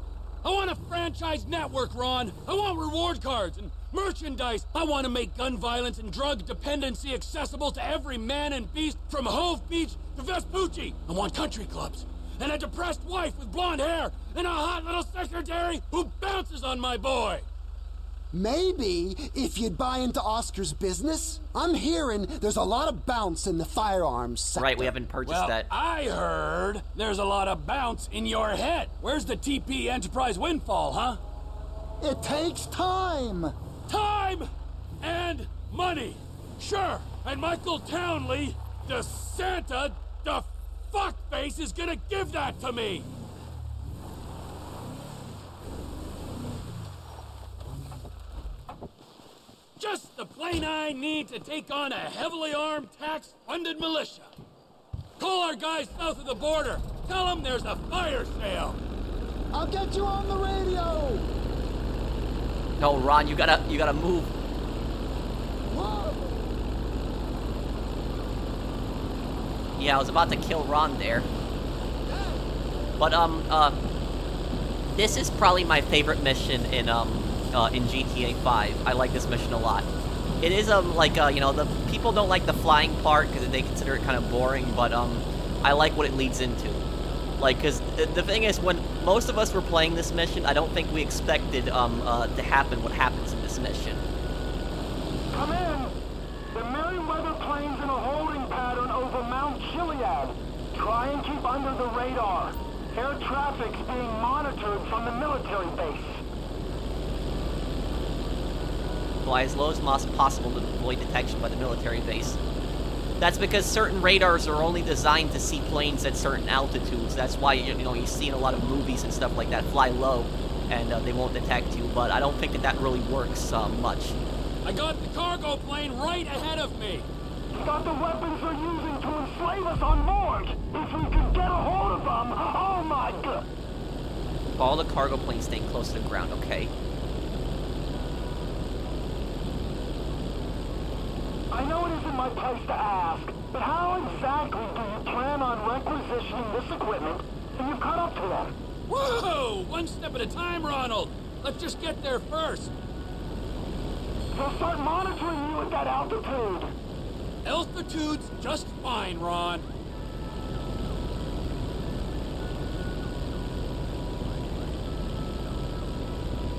I want a franchise network, Ron. I want reward cards and merchandise. I want to make gun violence and drug dependency accessible to every man and beast from Hove Beach to Vespucci. I want country clubs and a depressed wife with blonde hair and a hot little secretary who bounces on my boy. Maybe if you'd buy into Oscar's business. I'm hearing there's a lot of bounce in the firearms sector. Right, we haven't purchased Well, that. I heard there's a lot of bounce in your head. Where's the TP Enterprise windfall, huh? It takes time. Time and money. Sure, and Michael Townley, De Santa, the fuckface, is gonna give that to me. Just the plane I need to take on a heavily armed, tax-funded militia. Call our guys south of the border. Tell them there's a fire sale. I'll get you on the radio. No, Ron, you gotta you gotta move. Yeah, I was about to kill Ron there. But um uh this is probably my favorite mission in um uh, in GTA 5. I like this mission a lot. It is um like uh you know the people don't like the flying part because they consider it kind of boring, but um I like what it leads into. Like, cause the, the thing is, when most of us were playing this mission, I don't think we expected um uh to happen what happens in this mission. Come in! The Merryweather plane's in a holding pattern over Mount Chiliad. Try and keep under the radar. Air traffic's being monitored from the military base. fly as low as possible to avoid detection by the military base. That's because certain radars are only designed to see planes at certain altitudes. That's why you know you see in a lot of movies and stuff like that fly low, and uh, they won't detect you. But I don't think that that really works uh, much. I got the cargo plane right ahead of me. Got the weapons they're using to enslave us on board. If we could get a hold of them, oh my god! Follow the cargo plane staying close to the ground. Okay. I know it isn't my place to ask, but how exactly do you plan on requisitioning this equipment and you've caught up to them? Whoa! One step at a time, Ronald. Let's just get there first. They'll start monitoring you at that altitude. Altitude's just fine, Ron.